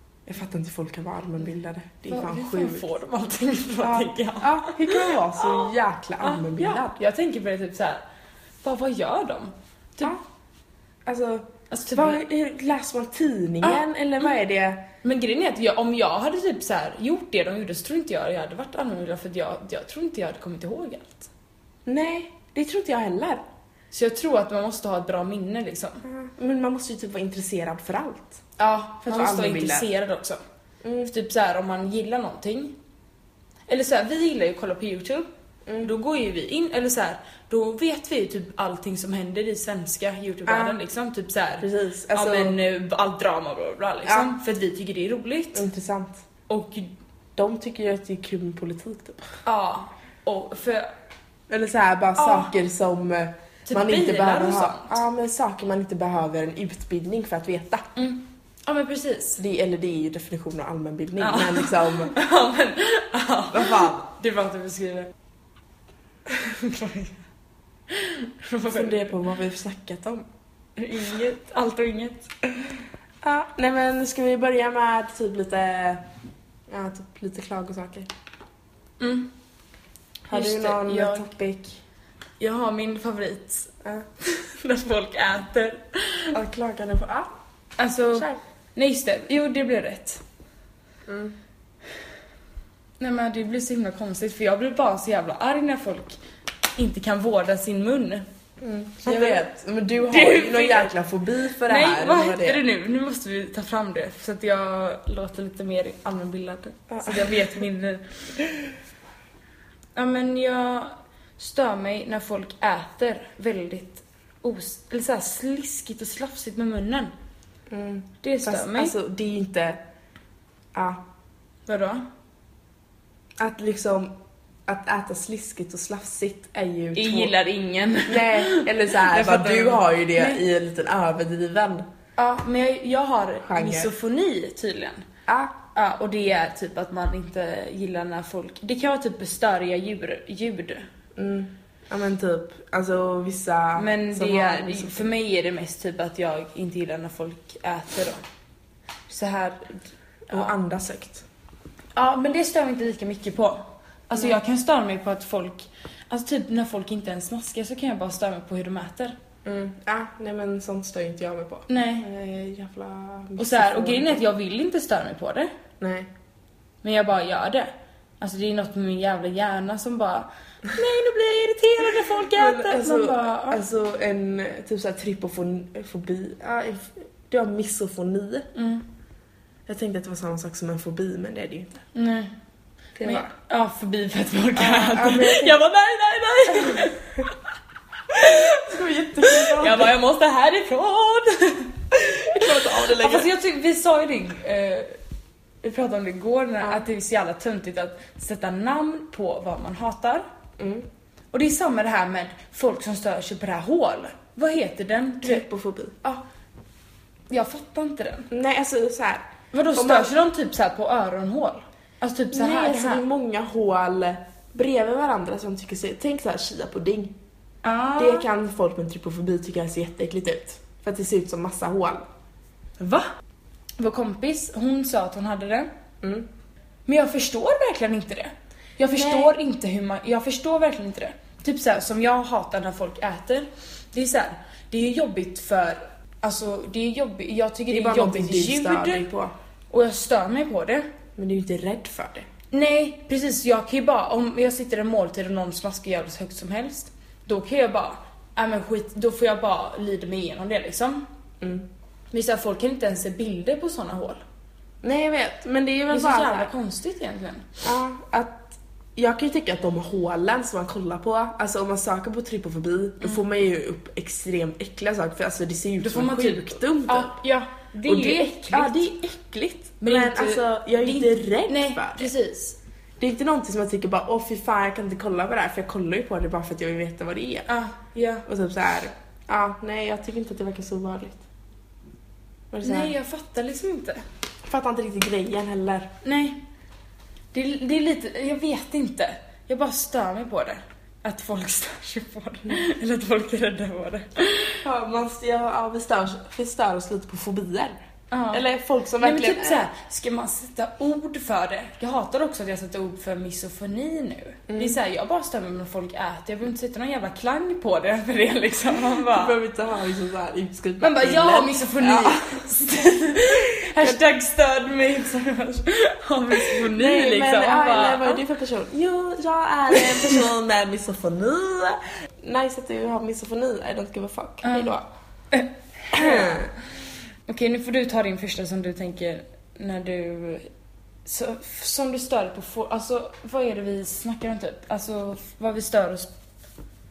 Jag fattar inte hur folk kan vara allmänbildade. Det är Vad- fan Hur sjukt. fan får de allting ifrån Ja. tänker jag? Ja, hur kan man vara så jäkla allmänbildad? Ja, jag tänker på det typ såhär, vad, vad gör de? Typ, Ja. Alltså, alltså, typ, vad, läser man tidningen Ja. eller vad är det? Men grejen är att jag, om jag hade typ så här gjort det de gjorde så tror inte jag jag hade varit annorlunda för att jag, jag tror inte jag hade kommit ihåg allt. Nej, det tror inte jag heller. Så jag tror att man måste ha ett bra minne liksom. Men man måste ju typ vara intresserad för allt. Ja, För för att att få man måste vara andra bilder. intresserad också. Mm. För typ så här om man gillar någonting. Eller så här, vi gillar ju att kolla på YouTube. Mm. Då går ju vi in, eller så här, då vet vi ju typ allting som händer i svenska YouTube-världen Ah. liksom. Typ så här, Precis. Alltså, ja, men eh, allt drama bla bla, bla liksom. För att vi tycker det är roligt. Mm. Intressant. Och De tycker ju att det är kul med politik typ. ja, och för Eller så här, bara Ja. saker som eh, typ man inte bilar behöver och ha. sånt. Ja, men saker man inte behöver en utbildning för att veta. Mm. Ja men precis. Det, eller det är ju definitionen av allmänbildning, Ja. men liksom... Ja, men, ja. Vad fan? Det är bra att du beskriver. Jag funderar på vad vi har snackat om. inget, allt och inget. Ja, nej men ska vi börja med typ lite, ja, typ lite klagosaker? Mm. Har Just du det, någon jag- topic? Jag har min favorit Ja, när folk äter. att klagande på... Ja, Alltså, kör. nej just det. Jo det blev rätt. Mm. Nej men det blir så himla konstigt för jag blir bara så jävla arg när folk inte kan vårda sin mun. Mm. Jag vet, men du har Du ju någon vet. jäkla fobi för det nej, här. vad eller hette är. det nu? Nu måste vi ta fram det så att jag låter lite mer allmänbildad. Ja. Så att jag vet mindre. Ja men jag stör mig när folk äter väldigt os- eller så här sliskigt och slafsigt med munnen. Mm. Det stör Fast, mig. alltså det är ju inte... Ja, Vadå? att liksom... Att äta sliskigt och slafsigt är ju... Jag två- gillar ingen. Nej, eller såhär, Jag bara, fattar. du har ju det Nej. i en liten överdriven... Ja men jag, jag har Genre. misofoni tydligen. Ja, Ja, och det är typ att man inte gillar när folk... Det kan vara typ bestöriga djur, ljud. mm. ja men typ, alltså vissa... Men som det har är, liksom- för mig är det mest typ att jag inte gillar när folk äter då. Så här. Och Ja, andas högt. ja men det stör mig inte lika mycket på. Alltså Nej. jag kan störa mig på att folk, alltså typ när folk inte ens smaskar så kan jag bara störa mig på hur de äter. Mm. Ja, nej men sånt stör ju inte jag mig på. Nej. Eh, jävla... Och så här, och grejen är att jag vill inte störa mig på det. Nej. Men jag bara gör det. Alltså det är något med min jävla hjärna som bara, nej nu blir jag irriterad när folk äter. Men, Man alltså, bara, ja. alltså en typ såhär trypofobi... Ja, en f- du har misofoni. mm, Jag tänkte att det var samma sak som en fobi men det är det ju inte. nej. Det Men- var... Ja, förbi för att folk Ja, ja, äter. men jag tänkte- Jag bara nej, nej, nej. Det var jättekul. Jag bara jag måste härifrån. klarar inte av det Ja, fast jag tycker, vi sa ju det, eh, vi pratade om det igår, när, Ja. att det är så jävla töntigt att sätta namn på vad man hatar. Mm. Och det är samma det här med folk som stör sig på det här hål. Vad heter den? Du vet, Trypofobi. ja. jag fattar inte den. Nej alltså såhär. Vadå Om stör man- sig de typ så här på öronhål? Alltså typ så Nej här, alltså det är här. många hål bredvid varandra som tycker sig... Tänk såhär chiapudding. Ah. Det kan folk med trypofobi tycka ser jätteäckligt ut. För att det ser ut som massa hål. Va? Vår kompis, hon sa att hon hade den. Mm. Men jag förstår verkligen inte det. Jag förstår inte hur man, jag förstår verkligen inte det. Typ så här, som jag hatar när folk äter. Det är så här, det är jobbigt för, alltså det är jobbigt, jag tycker det är, jobbigt stör dig ljud på. och jag stör mig på det. Men du är ju inte rädd för det. Nej precis, jag kan ju bara, om jag sitter i en måltid och någon smaskar jävligt högt som helst. Då kan jag bara, nej men skit, då får jag bara lida mig igenom det liksom. Mm. Men så här, folk kan inte ens se bilder på sådana hål. Nej jag vet, men det är Det är väl så bara jävla såhär, konstigt egentligen. ja, att jag kan ju tycka att de hålen som man kollar på, alltså om man söker på trypofobi då får man ju upp extremt äckliga saker för alltså det ser ju Mm. Då ut får som en man typ- sjukdom typ. Ja, ja. Det är Och ju äckligt. Ja det är äckligt. Men, Men inte- alltså jag är ju inte det är rädd Nej, för det. precis. Det är inte någonting som jag tycker bara åh fy fan jag kan inte kolla på det här för jag kollar ju på det bara för att jag vill veta vad det är. Ja, ja. Och typ såhär, ja nej jag tycker inte att det verkar så obehagligt. Och det är så här, Nej, jag fattar liksom inte. jag fattar inte riktigt grejen heller. Nej. Det, är- det är lite, jag vet inte. Jag bara stör mig på det. Att folk stör sig på det. Eller att folk är rädda på det. Ja, man, ja, ja, vi, stör, vi stör oss lite på fobier. Ja. Eller folk som Nej men verkligen... typ såhär, ska man sätta ord för det? Jag hatar också att jag sätter ord för misofoni nu. Det är såhär, jag bara stämmer mig när folk äter, jag behöver inte sätta någon jävla klang på det för det liksom. Man Du bara, behöver inte ha liksom såhär utskrivet man bara, bilder. jag har misofoni. Ja. Hashtag stöd mig som har misofoni Nej, liksom. men, Man ja, eller vad bara, är du för person? Jo, jag är en person med misofoni. Nice att du har misofoni, I don't give a fuck. Mm. Hejdå. Okej, nu får du ta din första som du tänker när du... Så, som du stör på... For, alltså, vad är det vi snackar om typ? Alltså, vad vi stör oss